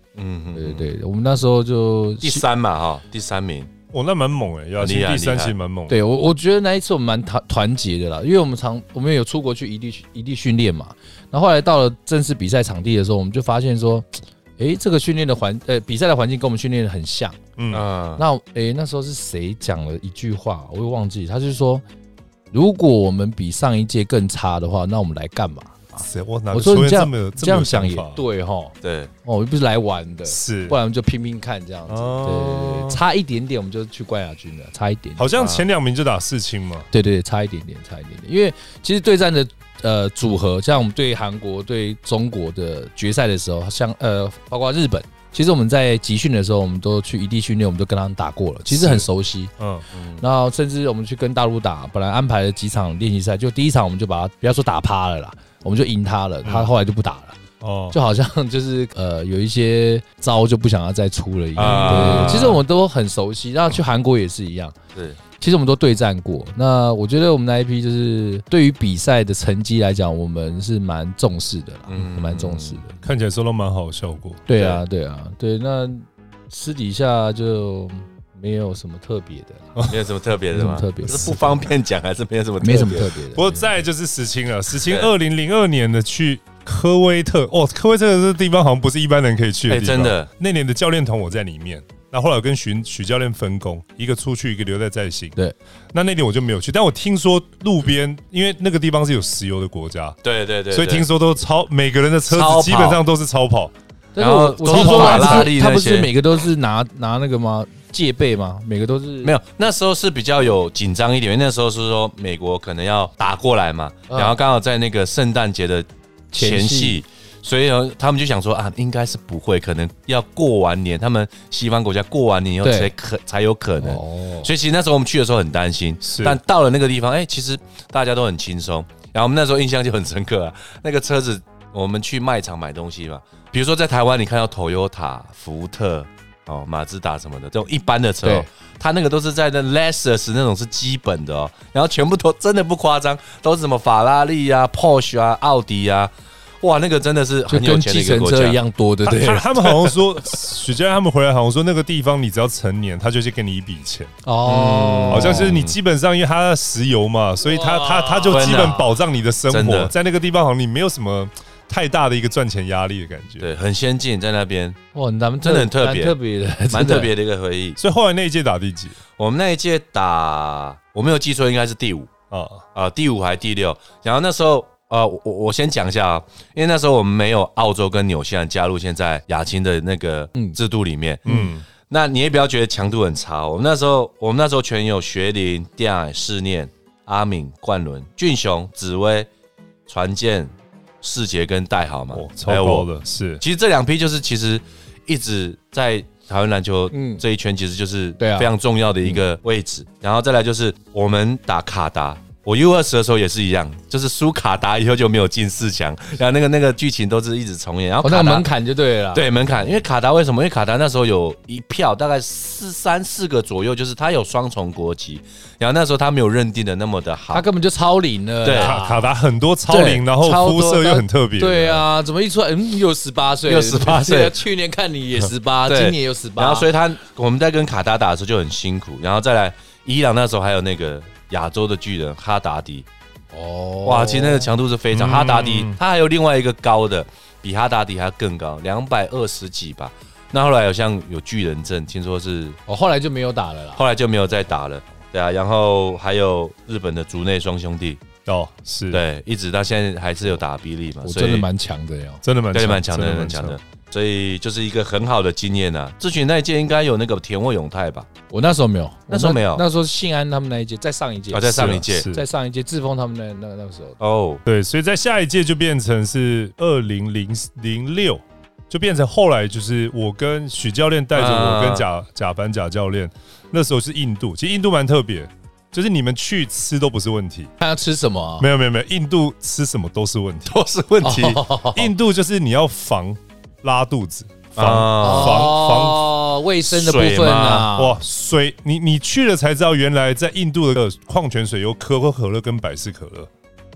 嗯，对对对，我们那时候就第三嘛哈，第三名，我那蛮猛哎，亚很青厉害第三厉害期蛮猛，，对我，我觉得那一次我们蛮团团结的啦，因为我们常我们有出国去异地异地训练嘛，然后后来到了正式比赛场地的时候，我们就发现说，诶，这个训练的环呃比赛的环境跟我们训练的很像。嗯，嗯，那诶，那时候是谁讲了一句话，我也忘记，他就是说，如果我们比上一届更差的话，那我们来干嘛？谁我哪我个说球员你这这样么有这样想也法对哈，对，哦，又不是来玩的，是不，然我们就拼拼看这样子。对对哦对，差一点点我们就去冠亚军了，差一点点好像前两名就打四青嘛，对对，对差一点点，差一点点。因为其实对战的呃组合，像我们对韩国、对中国的决赛的时候，像呃包括日本，其实我们在集训的时候，我们都去异地训练，我们都跟他们打过了，其实很熟悉。嗯，然后甚至我们去跟大陆打，本来安排了几场练习赛，就第一场我们就把他不要说打趴了啦，我们就赢他了，他后来就不打了。哦，就好像就是呃有一些招就不想要再出了一样。啊对，其实我们都很熟悉，然后去韩国也是一样。是，其实我们都对战过。那我觉得我们那一批就是对于比赛的成绩来讲，我们是蛮重视的啦，嗯蛮重视的。看起来收到蛮好的效果，对啊，对啊，对。那私底下就没有什么特别的啦，没有什么特别没的什么吗？特别的，是不方便讲，还是没有什么？哦没什么特。别的。不过再来就是石青了，石青对二零零二年的去科威特，哦，科威特这个地方好像不是一般人可以去的哎，地方，真，的，那年的教练团我在里面。那后来我跟许许教练分工，一个出去，一个留在在兴。对，那那年我就没有去，但我听说路边，因为那个地方是有石油的国家，对对对，所以听说都超每个人的车超跑子基本上都是超 跑，但是我我然后听说马拉他不力是他不那是些每个都是拿拿那个吗？戒备吗？每个都是没有，那时候是比较有紧张一点，因为那时候是说美国可能要打过来嘛，嗯然后刚好在那个圣诞节的前前夕夕，所以呢，他们就想说啊，应该是不会，可能要过完年，他们西方国家过完年以后对才可才有可能。哦，所以其实那时候我们去的时候很担心是，但到了那个地方，哎、其实大家都很轻松。然后我们那时候印象就很深刻啊， 那个车子我们去卖场买东西嘛，比如说在台湾你看到 Toyota、福特、哦马自达什么的这种一般的车哦、对它那个都是在那 Lexus 那种是基本的哦，然后全部都真的不夸张，都是什么法拉利啊、Porsche 啊、奥迪啊，哇，那个真的是就很有跟钱的计一个程国车家嗯一。样多，对不他对？ 他他们好像说，许家他们回来好像说，那个地方你只要成年，他就去给你一笔钱，哦，好像是你基本上因为它石油嘛，所以他哇他他就基真本的保障你的生哦啊真活，的在那个地方好像你没有什么太大的一个赚钱压力的感觉。对，很先进，在那边哇，咱哦们真的很特蛮别特别的，真的蛮特。别的一个回忆。所以后来那一届打第几我们那一届打，我没有记错，应该是第五啊？啊、第五还是第六。然后那时候，呃，我我我先讲一下啊，因为那时候我们没有澳洲跟纽西兰加入现在亚青的那个制度里面，嗯，嗯，那你也不要觉得强度很差哦。我们那时候，我们那时候全有学林、电海、试念、阿敏、冠伦、俊雄、紫薇、船健、世杰跟戴豪嘛哦，，超还有高哎我。的是其实这两批就是其实一直在台湾篮球嗯这一圈，其实就是对啊非常重要的一个位置。然后再来就是我们打卡达。我 U 二十的时候也是一样，就是输卡达以后就没有进四强，然后那个那个剧情都是一直重演。然后哦，卡那达、个门槛就对了啦。对门槛，因为卡达为什么？因为卡达那时候有一票，大概四三四个左右，就是他有双重国籍，然后那时候他没有认定的那么的好他，根本就超龄了啦。对啊卡卡达很多超龄，对然后超肤多色又很特别。对啊，怎么一出来，嗯，又十八岁，又18 岁对啊去年看你也十八，对啊今年又十八，然后所以以他我们在跟卡达打的时候就很辛苦，然后再来伊朗那时候还有那个亚洲的巨人哈达迪，哦哇，其实那个强度是非常。嗯哈达迪他还有另外一个高的，比哈达迪还更高，两百二十几吧。那后来好像有巨人阵，听说是我后来就没有打了啦。后来就没有再打了。对啊，然后还有日本的竹内双兄弟，哦，是，对，一直到现在还是有打比利嘛，我所以真的蛮强的哟。真的蛮对，蛮强的，真蛮强的。所以就是一个很好的经验呐。志群那一届应该有那个田沃永泰吧？我那时候没有，那时候没有我那那时候是信安他们那一届，在上一届啊，，在上一是届啊是在上一届志峰他们那那那个时候，哦，对，所以在下一届就变成是二零零零六，就变成后来就是我跟许教练带着我啊跟贾贾凡贾教练，那时候是印度，其实印度蛮特别，就是你们去吃都不是问题，看他吃什么啊没有没有没有，印度吃什么都是问题，哦都是问题 印度就是你要防拉肚子，防啊防防哦，卫生的部分啊，哇，水你你去了才知道，原来在印度的矿泉水有可口可乐跟百事可乐，